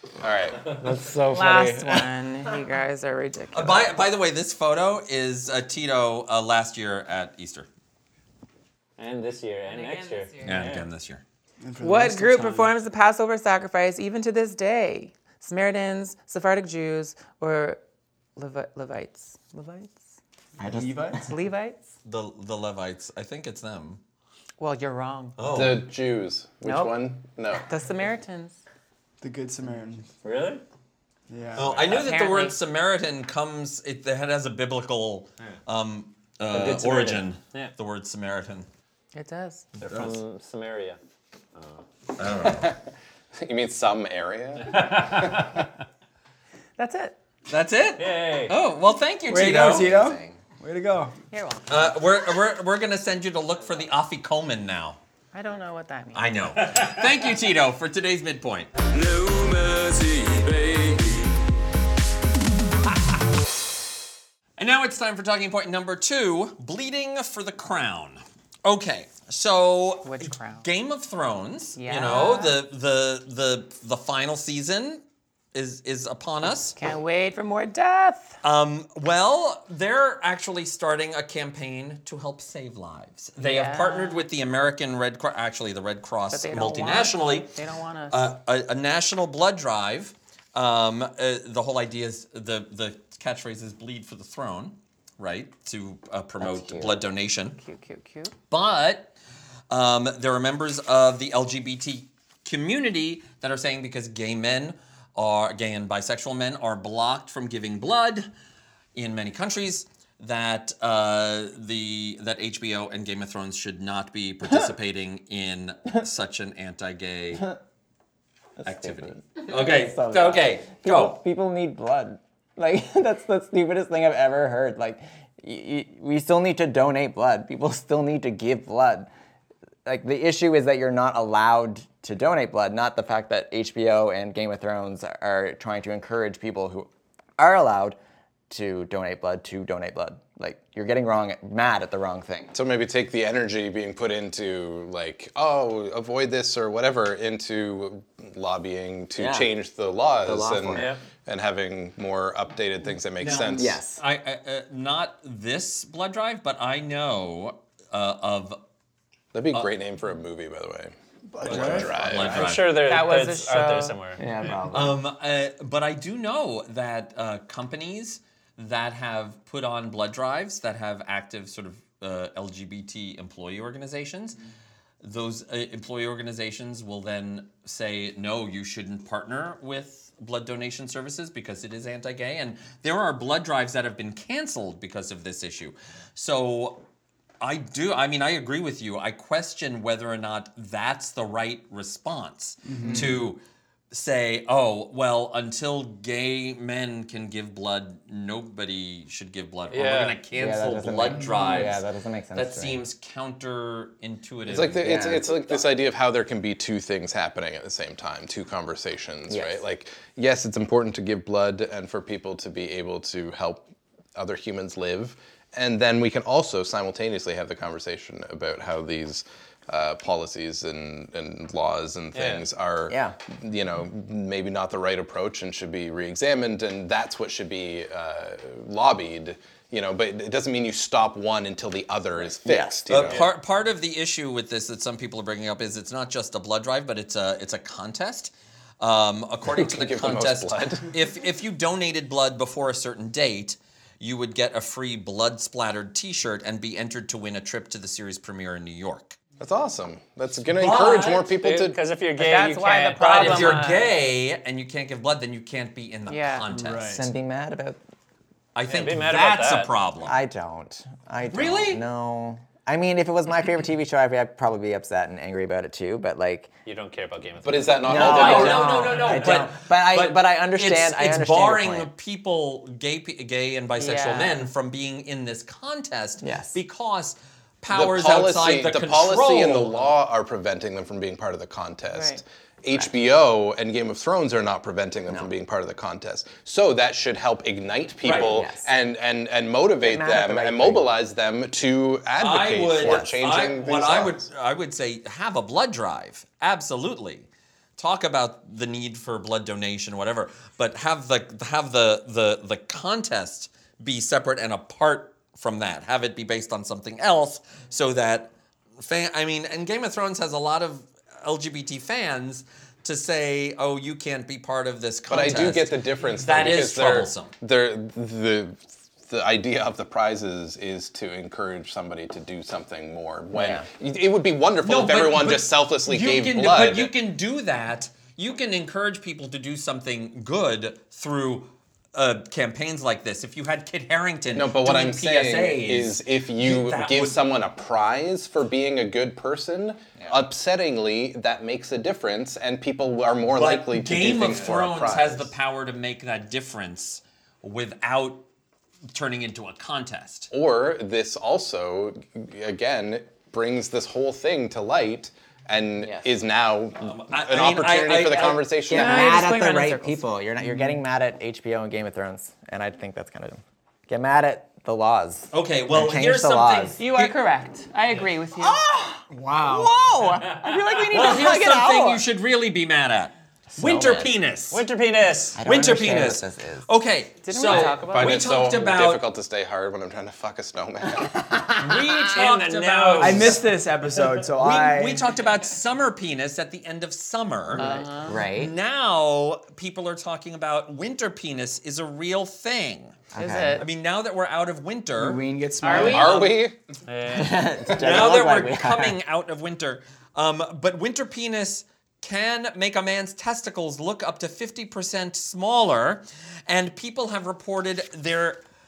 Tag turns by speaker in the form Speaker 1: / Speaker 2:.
Speaker 1: All right.
Speaker 2: So funny.
Speaker 3: Last one. You guys are ridiculous.
Speaker 4: by, by the way, this photo is uh, Tito uh, last year at Easter,
Speaker 5: And this year and, next year.
Speaker 4: and again this year.
Speaker 3: What group performs the Passover sacrifice even to this day? Samaritans, Sephardic Jews, or Levi- Levites? Levites?
Speaker 2: I just,
Speaker 6: Levites?
Speaker 3: Levites?
Speaker 4: The the Levites, I think it's them.
Speaker 3: Well, you're wrong.
Speaker 1: The Jews. Which
Speaker 3: Nope.
Speaker 1: one? No.
Speaker 3: The Samaritans.
Speaker 6: The Good Samaritan.
Speaker 5: Really?
Speaker 6: Yeah.
Speaker 4: Oh, I knew that the
Speaker 3: Apparently.
Speaker 4: word Samaritan comes. It, it has a biblical um, uh,
Speaker 5: good Samaritan.
Speaker 4: origin.
Speaker 5: Yeah.
Speaker 4: The word Samaritan.
Speaker 3: It does.
Speaker 5: They're
Speaker 3: Hmm.
Speaker 5: from Samaria.
Speaker 4: Oh.
Speaker 1: You mean some area?
Speaker 3: That's it.
Speaker 4: That's it.
Speaker 5: Hey.
Speaker 4: Oh well, thank you,
Speaker 6: Way to
Speaker 4: Tito.
Speaker 6: go, Tito. Way to go.
Speaker 3: You're welcome.
Speaker 4: Uh, we're, we're, we're gonna send you to look for the Afi Komen now.
Speaker 3: I don't know what that means.
Speaker 4: I know. Thank you, Tito, for today's midpoint. And now it's time for talking point number two bleeding for the crown. Okay, so
Speaker 3: Which crown?
Speaker 4: Game of Thrones, you know,
Speaker 3: Yeah.
Speaker 4: the the the the final season is is upon us.
Speaker 3: Can't wait for more death.
Speaker 4: Um, well, they're actually starting a campaign to help save lives. They have
Speaker 3: Yeah.
Speaker 4: partnered with the American Red Cross, actually the Red Cross
Speaker 3: they don't want-
Speaker 4: multinationally,
Speaker 3: they don't want us.
Speaker 4: uh, a, a national blood drive. Um, uh, the whole idea is the the catchphrase is "Bleed for the Throne," right? To uh, promote
Speaker 2: cute.
Speaker 4: blood donation
Speaker 3: cute, cute, cute.
Speaker 4: but um, there are members of the LGBT community that are saying because gay men are gay and bisexual men are blocked from giving blood in many countries that uh, the that HBO and Game of Thrones should not be participating in such an anti-gay activity. Okay,
Speaker 2: so bad.
Speaker 4: okay,
Speaker 2: People,
Speaker 4: go.
Speaker 2: people need blood. Like that's the stupidest thing I've ever heard. Like y- y- we still need to donate blood. People still need to give blood. Like the issue is that you're not allowed to donate blood, not the fact that HBO and Game of Thrones are trying to encourage people who are allowed to donate blood to donate blood. Like you're getting wrong mad at the wrong thing.
Speaker 1: So maybe take the energy being put into like, oh, avoid this or whatever, into lobbying to
Speaker 4: Yeah.
Speaker 1: change the laws
Speaker 2: law
Speaker 1: and
Speaker 2: for it.
Speaker 5: Yeah.
Speaker 1: and having more updated things that make sense.
Speaker 2: Yes.
Speaker 4: I, I uh, not this blood drive, but I know uh, of
Speaker 1: that'd be a great name for a movie, by the way. Blood, Drive.
Speaker 4: blood
Speaker 5: I'm
Speaker 4: drive.
Speaker 5: sure there,
Speaker 3: That was a
Speaker 5: that's out there
Speaker 3: show.
Speaker 5: somewhere.
Speaker 2: Yeah, probably.
Speaker 4: Um, uh, but I do know that uh, companies that have put on blood drives that have active sort of uh, LGBT employee organizations, those uh, employee organizations will then say, no, you shouldn't partner with blood donation services because it is anti gay. And there are blood drives that have been canceled because of this issue. So I do. I mean, I agree with you. I question whether or not that's the right response
Speaker 2: Mm-hmm.
Speaker 4: to say, oh, well, until gay men can give blood, nobody should give blood. Or
Speaker 5: Yeah.
Speaker 4: we're going to
Speaker 2: Yeah, that
Speaker 4: cancel
Speaker 2: doesn't
Speaker 4: blood
Speaker 2: make-
Speaker 4: drives.
Speaker 2: Yeah, that doesn't make sense.
Speaker 4: That
Speaker 2: to me.
Speaker 4: seems counterintuitive.
Speaker 1: It's like the, it's,
Speaker 2: Yeah.
Speaker 1: it's like this idea of how there can be two things happening at the same time, two conversations,
Speaker 2: Yes.
Speaker 1: right? Like, yes, it's important to give blood and for people to be able to help other humans live, and then we can also simultaneously have the conversation about how these uh, policies and, and laws and things are,
Speaker 2: Yeah.
Speaker 1: you know, maybe not the right approach and should be reexamined, and that's what should be uh, lobbied. You know, but it doesn't mean you stop one until the other is fixed. you
Speaker 4: Uh,
Speaker 1: know?
Speaker 4: part part of the issue with this that some people are bringing up is it's not just a blood drive, but it's a it's a contest. Um, according to the
Speaker 1: Give the most
Speaker 4: contest,
Speaker 1: blood.
Speaker 4: if if you donated blood before a certain date, you would get a free blood splattered T-shirt and be entered to win a trip to the series premiere in New York.
Speaker 1: That's awesome. That's going to encourage more people to.
Speaker 5: Because if you're gay,
Speaker 3: that's
Speaker 5: you
Speaker 3: why the
Speaker 5: can't.
Speaker 3: problem-
Speaker 4: But if you're
Speaker 3: Problema.
Speaker 4: gay and you can't give blood, then you can't be in the
Speaker 3: Yeah.
Speaker 4: contest.
Speaker 2: and be mad about
Speaker 4: I think
Speaker 5: be mad about
Speaker 4: that's a
Speaker 5: that.
Speaker 4: problem.
Speaker 2: I don't. I don't.
Speaker 4: Really?
Speaker 2: No. I mean, if it was my favorite TV show, I'd, be- I'd probably be upset and angry about it too. But like,
Speaker 5: you don't care about Game of Thrones.
Speaker 1: But is that not
Speaker 2: No,
Speaker 1: all
Speaker 2: I
Speaker 1: that
Speaker 2: don't.
Speaker 1: is?
Speaker 4: Oh, no, no, no, no.
Speaker 2: I
Speaker 4: but,
Speaker 2: don't. But I- but I understand-
Speaker 4: It's,
Speaker 2: I
Speaker 4: it's
Speaker 2: understand your
Speaker 4: barring
Speaker 2: point.
Speaker 4: people, gay, pe- gay and bisexual
Speaker 3: Yeah.
Speaker 4: men, from being in this contest.
Speaker 2: Yes.
Speaker 4: Because powers outside the, control.
Speaker 1: policy and the law are preventing them from being part of the contest. HBO and Game of Thrones are not preventing them from being part of the contest. So that should help ignite people
Speaker 2: yes.
Speaker 1: and, and, and motivate
Speaker 2: They're not at
Speaker 1: them
Speaker 2: the right
Speaker 1: and
Speaker 2: thing.
Speaker 1: mobilize them to
Speaker 4: I
Speaker 1: advocate
Speaker 4: would.
Speaker 1: for changing
Speaker 4: I,
Speaker 1: these
Speaker 4: what I would.
Speaker 1: laws.
Speaker 4: I would say have a blood drive. Absolutely. Talk about the need for blood donation, whatever. But have the have the the the contest be separate and apart from that. Have it be based on something else, so that fan. I mean, and Game of Thrones has a lot of LGBT fans to say, "Oh, you can't be part of this
Speaker 1: But I
Speaker 4: contest."
Speaker 1: do get the difference. though,
Speaker 4: That is
Speaker 1: because they're-
Speaker 4: troublesome.
Speaker 1: They're, the the idea of the prizes is to encourage somebody to do something more. When it would be wonderful if
Speaker 4: but-
Speaker 1: everyone
Speaker 4: but
Speaker 1: just selflessly
Speaker 4: you
Speaker 1: gave
Speaker 4: can,
Speaker 1: blood.
Speaker 4: But you can do that. You can encourage people to do something good through uh, campaigns like this. If you had Kit Harrington,
Speaker 1: no, but what
Speaker 4: doing
Speaker 1: I'm
Speaker 4: PSAs,
Speaker 1: saying is, if you
Speaker 4: that
Speaker 1: give
Speaker 4: would-
Speaker 1: someone a prize for being a good person, upsettingly, that makes a difference, and people are more
Speaker 4: but
Speaker 1: likely to do
Speaker 4: Game of
Speaker 1: things for a
Speaker 4: Thrones
Speaker 1: prize.
Speaker 4: has the power to make that difference without turning into a contest.
Speaker 1: Or this also, again, brings this whole thing to light and
Speaker 2: Yes.
Speaker 1: is now
Speaker 4: I-
Speaker 1: an
Speaker 4: I mean,
Speaker 1: opportunity
Speaker 4: I-
Speaker 1: for the
Speaker 4: I- I-
Speaker 1: conversation.
Speaker 3: Yeah.
Speaker 2: mad
Speaker 3: just
Speaker 2: at
Speaker 3: going
Speaker 2: the
Speaker 3: around in
Speaker 2: right
Speaker 3: circles.
Speaker 4: Mm-hmm.
Speaker 2: people. You're not. You're getting mad at HBO and Game of Thrones, and I think that's kind of dumb. Get mad at the laws.
Speaker 4: Okay, well,
Speaker 2: Change
Speaker 4: here's
Speaker 2: the
Speaker 4: something.
Speaker 2: laws.
Speaker 3: You are correct. I agree with you.
Speaker 6: Wow.
Speaker 2: Whoa! I feel like we need
Speaker 4: Well,
Speaker 2: to
Speaker 4: here's
Speaker 2: plug it
Speaker 4: something you
Speaker 2: out.
Speaker 4: should really be mad at. Winter
Speaker 2: bad.
Speaker 4: penis.
Speaker 5: Winter penis.
Speaker 2: I don't
Speaker 4: Winter
Speaker 2: understand
Speaker 4: penis. Oh.
Speaker 2: What this is.
Speaker 4: Okay,
Speaker 3: Didn't
Speaker 4: so
Speaker 3: we talk about
Speaker 1: Find
Speaker 4: we
Speaker 1: it so
Speaker 4: talked about
Speaker 1: difficult to stay hard when I'm trying to fuck a snowman.
Speaker 4: we talked
Speaker 5: the
Speaker 4: about
Speaker 5: nose.
Speaker 6: I missed this episode, so I.
Speaker 4: we, we talked about summer penis at the end of summer.
Speaker 2: Uh-huh. Right.
Speaker 4: Mm, Now people are talking about winter penis is a real thing.
Speaker 3: Is
Speaker 2: Okay.
Speaker 3: it?
Speaker 4: I mean, now that we're out of winter,
Speaker 6: Ween gets
Speaker 3: Are
Speaker 6: smart.
Speaker 3: we?
Speaker 1: Are we?
Speaker 4: now
Speaker 2: look
Speaker 4: that
Speaker 2: like
Speaker 4: we're
Speaker 2: we are.
Speaker 4: coming out of winter, um, but winter penis can make a man's testicles look up to 50% smaller, and people have reported their